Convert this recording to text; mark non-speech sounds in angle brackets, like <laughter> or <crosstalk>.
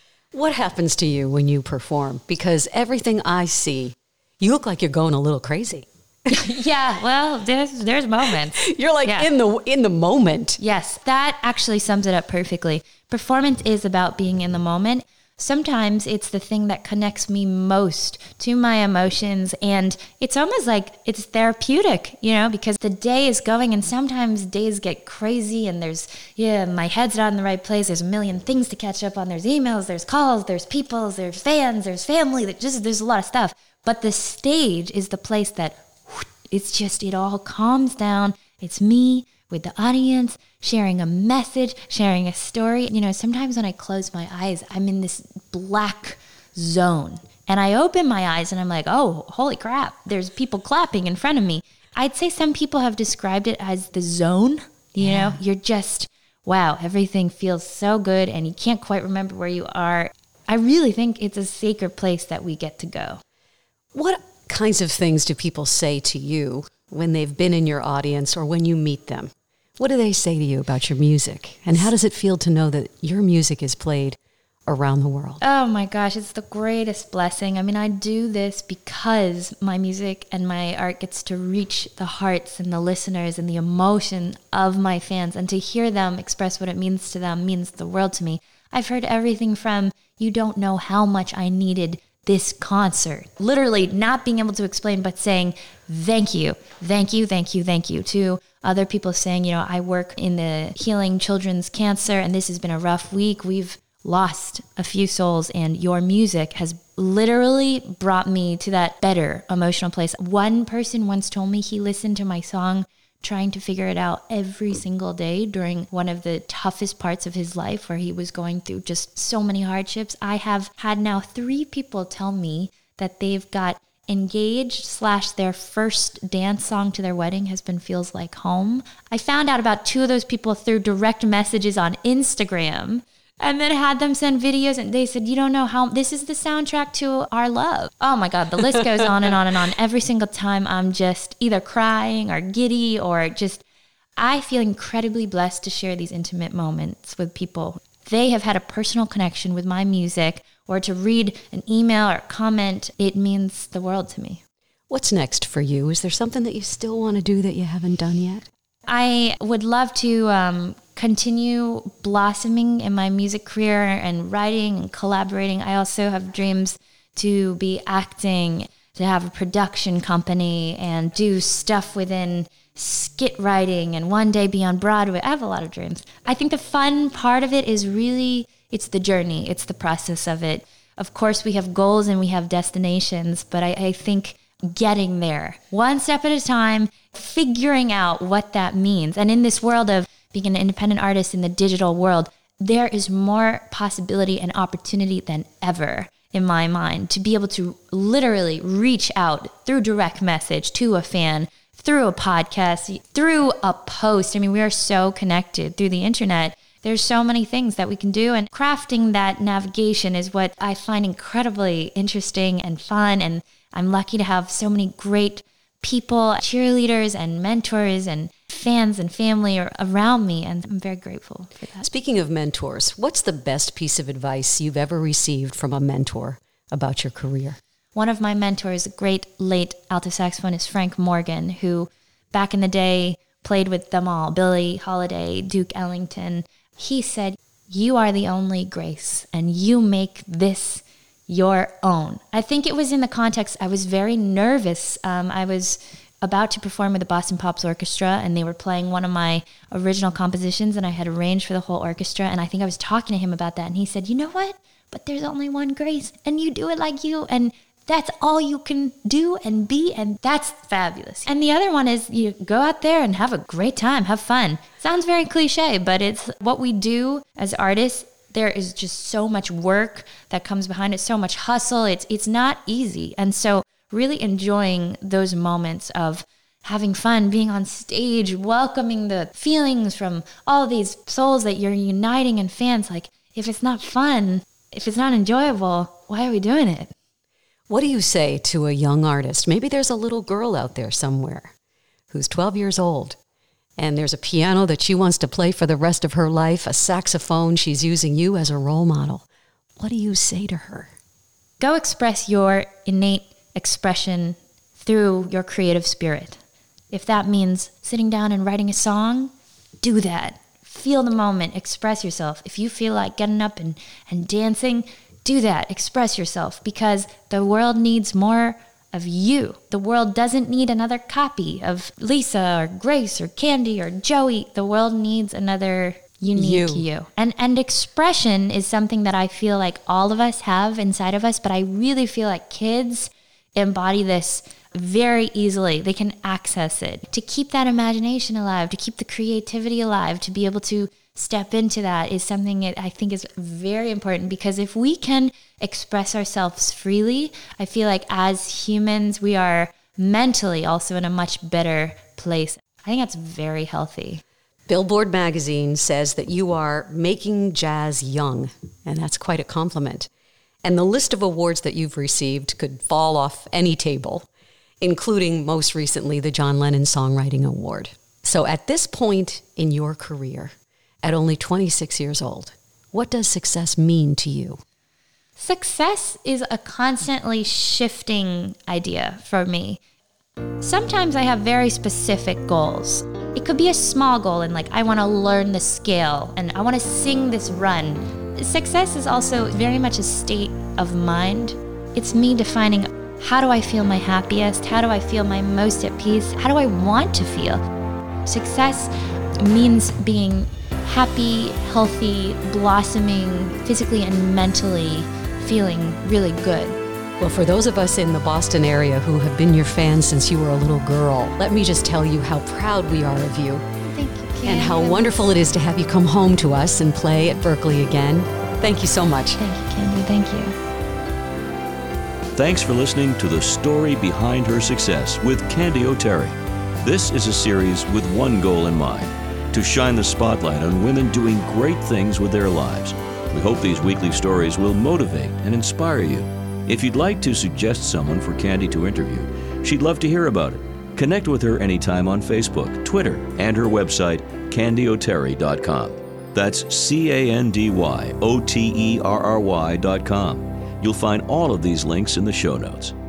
What happens to you when you perform? Because everything I see, you look like you're going a little crazy. <laughs> Yeah, well, there's there's moments. <laughs> You're like Yeah. in the in the moment. Yes, that actually sums it up perfectly. Performance is about being in the moment. Sometimes it's the thing that connects me most to my emotions. And it's almost like it's therapeutic, you know, because the day is going and sometimes days get crazy and there's, yeah, my head's not in the right place. There's a million things to catch up on. There's emails, there's calls, there's people, there's fans, there's family, that just, there's a lot of stuff. But the stage is the place that it's just, it all calms down. It's me with the audience, sharing a message, sharing a story. You know, sometimes when I close my eyes, I'm in this black zone. And I open my eyes and I'm like, oh, holy crap, there's people clapping in front of me. I'd say some people have described it as the zone. You yeah. know, you're just, wow, everything feels so good and you can't quite remember where you are. I really think it's a sacred place that we get to go. What kinds of things do people say to you when they've been in your audience or when you meet them? What do they say to you about your music? And how does it feel to know that your music is played around the world? Oh my gosh, it's the greatest blessing. I mean, I do this because my music and my art gets to reach the hearts and the listeners and the emotion of my fans. And to hear them express what it means to them means the world to me. I've heard everything from, you don't know how much I needed this concert. Literally not being able to explain, but saying, thank you, thank you, thank you, thank you to other people saying, you know, I work in the healing children's cancer and this has been a rough week. We've lost a few souls and your music has literally brought me to that better emotional place. One person once told me he listened to my song trying to figure it out every single day during one of the toughest parts of his life where he was going through just so many hardships. I have had now three people tell me that they've got engaged slash their first dance song to their wedding has been feels like home i found out about two of those people through direct messages on instagram and then had them send videos and they said you don't know how this is the soundtrack to our love. Oh my god the list goes on and on and on. <laughs> Every single time i'm just either crying or giddy or just i feel incredibly blessed to share these intimate moments with people. They have had a personal connection with my music or to read an email or comment it means the world to me. What's next for you? Is there something that you still want to do that you haven't done yet? I would love to um, continue blossoming in my music career and writing and collaborating. I also have dreams to be acting, to have a production company and do stuff within skit writing and one day be on Broadway. I have a lot of dreams. I think the fun part of it is really it's the journey, it's the process of it. Of course, we have goals and we have destinations, but I, I think getting there one step at a time, figuring out what that means. And in this world of being an independent artist in the digital world, there is more possibility and opportunity than ever in my mind to be able to literally reach out through direct message to a fan, through a podcast, through a post. I mean, we are so connected through the internet. There's so many things that we can do, and crafting that navigation is what I find incredibly interesting and fun. And I'm lucky to have so many great people, cheerleaders and mentors and fans and family around me. And I'm very grateful for that. Speaking of mentors, what's the best piece of advice you've ever received from a mentor about your career? One of my mentors, great late alto saxophonist Frank Morgan, who back in the day played with them all Billie Holiday, Duke Ellington. He said, You are the only grace, and you make this your own. I think it was in the context, I was very nervous. Um, I was about to perform with the Boston Pops Orchestra, and they were playing one of my original compositions, and I had arranged for the whole orchestra. And I think I was talking to him about that, and he said, You know what? But there's only one grace, and you do it like you, and that's all you can do and be, and that's fabulous. And the other one is you go out there and have a great time, have fun. Sounds very cliche, but it's what we do as artists there is just so much work that comes behind it, so much hustle. It's it's not easy. And so really enjoying those moments of having fun, being on stage, welcoming the feelings from all these souls that you're uniting and fans. Like, if it's not fun, if it's not enjoyable, why are we doing it? What do you say to a young artist? Maybe there's a little girl out there somewhere who's 12 years old and there's a piano that she wants to play for the rest of her life, a saxophone, she's using you as a role model. What do you say to her? Go express your innate expression through your creative spirit. If that means sitting down and writing a song, do that. Feel the moment, express yourself. If you feel like getting up and, and dancing, do that. Express yourself because the world needs more of you. The world doesn't need another copy of Lisa or Grace or Candy or Joey. The world needs another unique You. you. And and expression is something that I feel like all of us have inside of us, but I really feel like kids embody this very easily. They can access it. To keep that imagination alive, to keep the creativity alive, to be able to step into that is something that I think is very important because if we can express ourselves freely, I feel like as humans, we are mentally also in a much better place. I think that's very healthy. Billboard magazine says that you are making jazz young, and that's quite a compliment. And the list of awards that you've received could fall off any table, including most recently the John Lennon Songwriting Award. So at this point in your career, at only 26 years old, what does success mean to you? Success is a constantly shifting idea for me. Sometimes I have very specific goals. It could be a small goal, and like I want to learn the scale and I want to sing this run. Success is also very much a state of mind. It's me defining how do I feel my happiest? How do I feel my most at peace? How do I want to feel? Success means being happy, healthy, blossoming, physically and mentally, feeling really good. Well, for those of us in the Boston area who have been your fans since you were a little girl, let me just tell you how proud we are of you and how wonderful it is to have you come home to us and play at Berklee again. Thank you so much. Thank you, Candy. Thank you. Thanks for listening to The Story Behind Her Success with Candy O'Terry. This is a series with one goal in mind to shine the spotlight on women doing great things with their lives. We hope these weekly stories will motivate and inspire you. If you'd like to suggest someone for Candy to interview, she'd love to hear about it. Connect with her anytime on Facebook, Twitter, and her website, candyoterry.com. That's C A N D Y O T E R R Y.com. You'll find all of these links in the show notes.